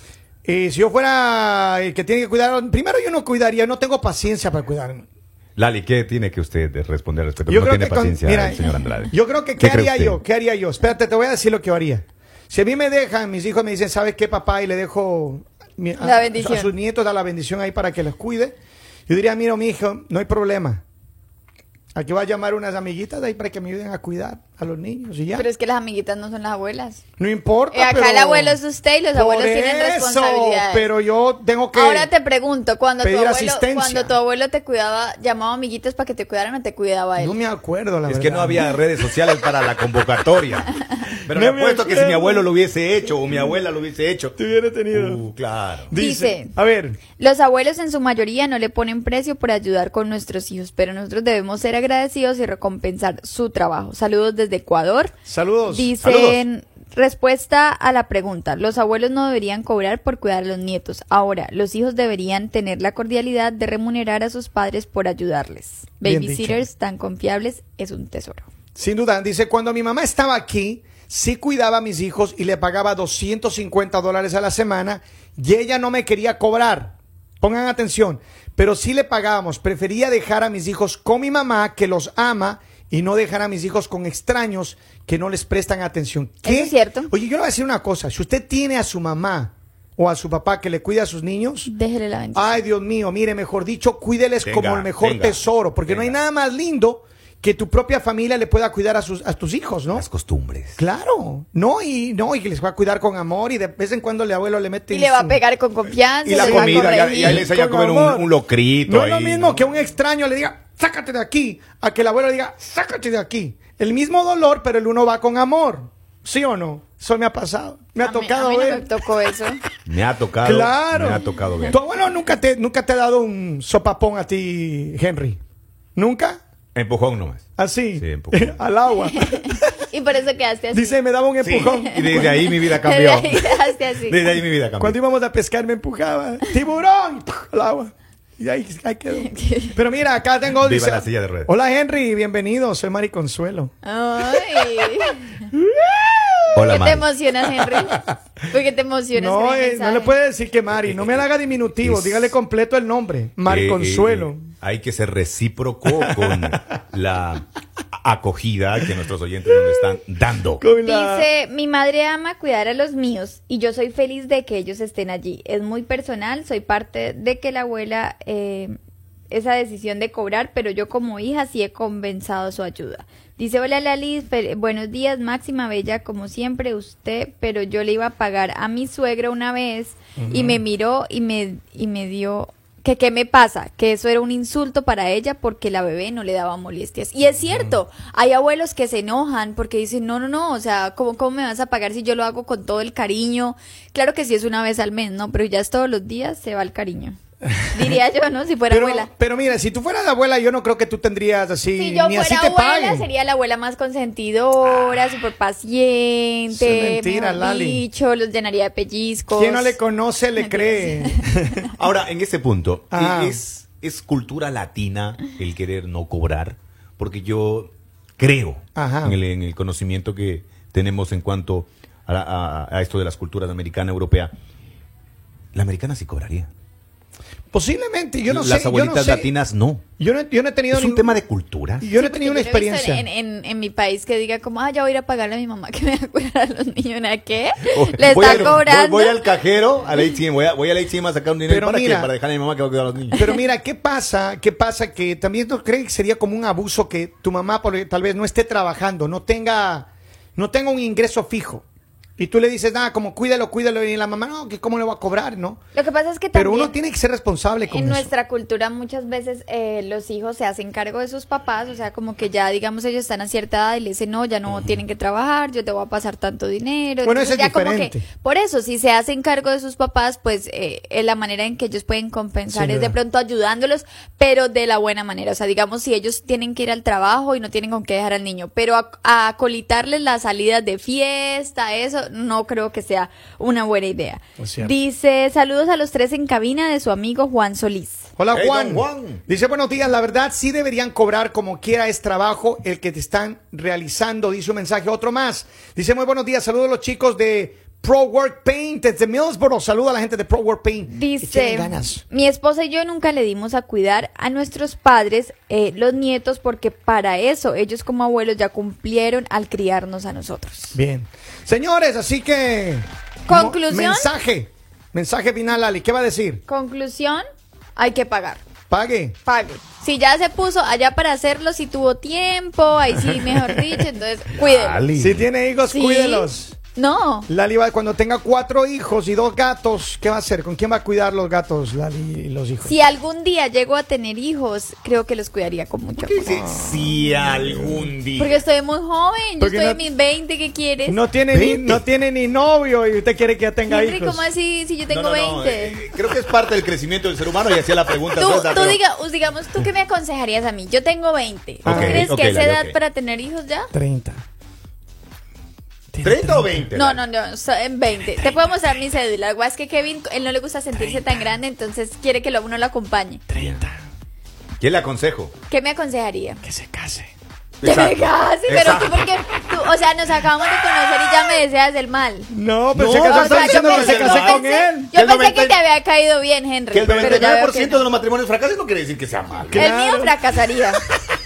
Eh, si yo fuera el que tiene que cuidar, primero yo no cuidaría, no tengo paciencia para cuidarme. Lali, ¿qué tiene que usted responder al respecto? no tiene con- paciencia, mira, el señor Andrade. Yo creo que, ¿qué, ¿Qué cree haría usted? yo? ¿Qué haría yo? Espérate, te voy a decir lo que yo haría. Si a mí me dejan, mis hijos me dicen, ¿sabes qué, papá? Y le dejo mi- a, La bendición. a sus nietos, da la bendición ahí para que los cuide. Yo diría, mira, mi hijo, no hay problema. Aquí voy a llamar unas amiguitas de ahí para que me ayuden a cuidar. a los niños y ya. Pero es que las amiguitas no son las abuelas. No importa. Eh, acá pero- el abuelo es usted y los Por abuelos tienen eso, responsabilidades. Pero yo tengo que. Ahora te pregunto, cuando tu, pedir abuelo, asistencia. cuando tu abuelo te cuidaba, llamaba amiguitas para que te cuidaran o te cuidaba él. No me acuerdo, la es verdad. que no había redes sociales para la convocatoria. Pero No le me apuesto que si acuerdo. mi abuelo lo hubiese hecho o mi abuela lo hubiese hecho. Te hubiera tenido. Uh, claro. Dice- A ver. Los abuelos en su mayoría no le ponen precio por ayudar con nuestros hijos, pero nosotros debemos ser agradecidos y recompensar su trabajo. Saludos desde Ecuador. Saludos. Dicen, respuesta a la pregunta, los abuelos no deberían cobrar por cuidar a los nietos. Ahora, los hijos deberían tener la cordialidad de remunerar a sus padres por ayudarles. Bien Babysitters tan confiables es un tesoro. Sin duda, dice, cuando mi mamá estaba aquí, sí cuidaba a mis hijos y le pagaba 250 dólares a la semana y ella no me quería cobrar. Pongan atención, pero sí le pagábamos. Prefería dejar a mis hijos con mi mamá, que los ama, y no dejar a mis hijos con extraños que no les prestan atención. Eso es cierto. Oye, yo le voy a decir una cosa. Si usted tiene a su mamá o a su papá que le cuida a sus niños, Déjele la bendición. Ay, Dios mío, mire, mejor dicho, cuídeles Venga, como el mejor venga, tesoro, porque no hay venga. nada más lindo que tu propia familia le pueda cuidar a, sus, a tus hijos, ¿no? Las costumbres. Claro, no, y no, y que les va a cuidar con amor, y de vez en cuando el abuelo le mete. Y le va su- a pegar con confianza. Y la le va a comida, ya- corregir. ya les haya Con comer un, amor. un locrito. No es lo ahí, mismo ¿no? que un extraño le diga, sácate de aquí, a que el abuelo le diga, sácate de aquí. El mismo dolor, pero el uno va con amor. ¿Sí o no? Eso me ha pasado. Me ha A mí- tocado a mí no ver. me tocó eso. Me ha tocado. Claro. Me ha tocado ver. Tu abuelo nunca te, nunca te ha dado un sopapón a ti, Henry. ¿Nunca? Empujón nomás. Así. Sí, empujón. Al agua. Y por eso quedaste así. Dice, me daba un Sí, empujón. Y desde ahí mi vida Desde cambió. ahí quedaste así. Desde ahí mi vida cambió. Cuando íbamos a pescar me empujaba. ¡Tiburón! Al agua. Y ahí, ahí quedó. Pero mira, acá tengo. Viva la silla de ruedas. Hola Henry, bienvenido. Soy Mari Consuelo. Ay. Hola, ¿Por qué te Mari. emocionas, Henry? ¿Por qué te emocionas? No, con el eh, no mensaje? le puede decir que Mari. No me haga diminutivo. Es- Dígale completo el nombre. Mari Eh, Consuelo. eh, eh, hay que ser recíproco con la acogida que nuestros oyentes nos están dando. Con la- Dice, mi madre ama cuidar a los míos y yo soy feliz de que ellos estén allí. Es muy personal, soy parte de que la abuela, eh, esa decisión de cobrar, pero yo como hija sí he compensado su ayuda. Dice, hola Lali, fel- buenos días, máxima bella, como siempre usted, pero yo le iba a pagar a mi suegra una vez y me miró y me, y me dio... Que qué me pasa, que eso era un insulto para ella porque la bebé no le daba molestias. Mm. Y es cierto, hay abuelos que se enojan porque dicen, no, no, no, o sea, ¿cómo, ¿cómo me vas a pagar si yo lo hago con todo el cariño? Claro que sí es una vez al mes, ¿no? Pero ya es todos los días, se va el cariño. Diría yo, ¿no? Si fuera pero, abuela. pero mira, si tú fueras la abuela, yo no creo que tú tendrías así. Si yo ni fuera así te abuela, paguen. Ah. sería la abuela más consentidora, súper Eso es paciente, mentira, mejor Lali. dicho, los llenaría de pellizcos. Quien no le conoce le cree. Ahora, en ese punto, Ah. ¿es, ¿es cultura latina el querer no cobrar? Porque yo creo Ajá. en el, en el conocimiento que tenemos en cuanto a, la- a- a esto de las culturas americana, europea. La americana sí cobraría. Posiblemente, yo no las sé. yo no abuelitas sé. latinas no. Yo no, yo no he tenido Es un ningún- tema de cultura. Yo no he Sí, porque tenido una yo no he visto experiencia. En, en- en mi país que diga como, ah, ya voy a ir a pagarle a mi mamá que me va a cuidar a los niños. ¿A qué? Le Oh, Voy está al- voy- cobrando. Voy, al cajero, al ATM, voy, a, voy al ATM a sacar un dinero. Pero ¿Para mira- qué? Para dejarle a mi mamá que va a cuidar a los niños. Pero mira, ¿qué pasa? ¿Qué pasa? Que también no creen que sería como un abuso que tu mamá por- tal vez no esté trabajando, no tenga, no tenga un ingreso fijo. Y tú le dices, nada, como cuídalo, cuídalo. Y la mamá, no, que ¿cómo le voy a cobrar? ¿No? Lo que pasa es que también... Pero uno tiene que ser responsable con En eso. nuestra cultura muchas veces eh, los hijos se hacen cargo de sus papás, o sea, como que ya digamos ellos están a cierta edad y le dicen, no, ya no tienen que trabajar, yo te voy a pasar tanto dinero. Bueno, eso es ya como diferente. que, por eso, si se hacen cargo de sus papás, pues eh, eh, la manera en que ellos pueden compensar Sin es de duda. pronto ayudándolos, pero de la buena manera. O sea, digamos, si ellos tienen que ir al trabajo y no tienen con qué dejar al niño, pero a, a colitarles las salidas de fiesta, eso no creo que sea una buena idea. Es cierto. Dice, saludos a los tres en cabina de su amigo Juan Solís. Hola Hey, Juan. don Juan. Dice, buenos días, la verdad sí deberían cobrar como quiera es trabajo el que te están realizando, dice un mensaje. Otro más. Dice, muy buenos días, saludos a los chicos de Pro Work Paint desde Millsboro. Saluda a la gente de Pro Work Paint. Dice, Échenle ganas. mi esposa y yo nunca le dimos a cuidar a nuestros padres eh, los nietos porque para eso ellos como abuelos ya cumplieron al criarnos a nosotros. Bien. Señores, así que... ¿Conclusión? Mensaje. Mensaje final, Ali. ¿Qué va a decir? Conclusión, hay que pagar. Pague. pague. Si ya se puso allá para hacerlo, si tuvo tiempo, ahí sí, mejor dicho, entonces cuídelo. Dale. Si tiene hijos, Sí. Ah, cuídelos. No, Lali va, cuando tenga cuatro hijos y dos gatos, ¿qué va a hacer? ¿Con quién va a cuidar los gatos, Lali y los hijos? si algún día llego a tener hijos, creo que los cuidaría con mucho amor. Si- Si algún día. Porque estoy muy joven, yo Porque estoy no- en mis 20, ¿qué quieres? No tiene, ni, Veinte. no tiene ni novio y usted quiere que ya tenga Henry, hijos. ¿cómo así si yo tengo No, no, 20? no, eh, creo que es parte del crecimiento del ser humano y hacía la pregunta. entonces la Tú, tú creo- diga, us- digamos, ¿tú qué me aconsejarías a mí? Yo tengo 20. ¿Tú Ah, Ok, crees ok, que esa Lali, edad ok. para tener hijos ya? 30. Tiene 30 o 20. No, no, no, so- en 20. Te puedo mostrar mi cédula. Lo que pasa es que Kevin, él no le gusta sentirse tan grande, entonces quiere que lo- uno lo acompañe. 30. ¿Qué le aconsejo? ¿Qué me aconsejaría? Que se case. Te me Exacto. casi, pero Exacto. tú porque tú, o sea, nos acabamos de conocer y ya me deseas el mal. No, pero No, se o casó, sea, está yo diciendo que pensé- se casó yo con Que él. Yo el pensé 90 que te había caído bien, Henry. Que el pero ya veo 99% que de no. Eh, los matrimonios fracasan no quiere decir que sea mal. El mío fracasaría.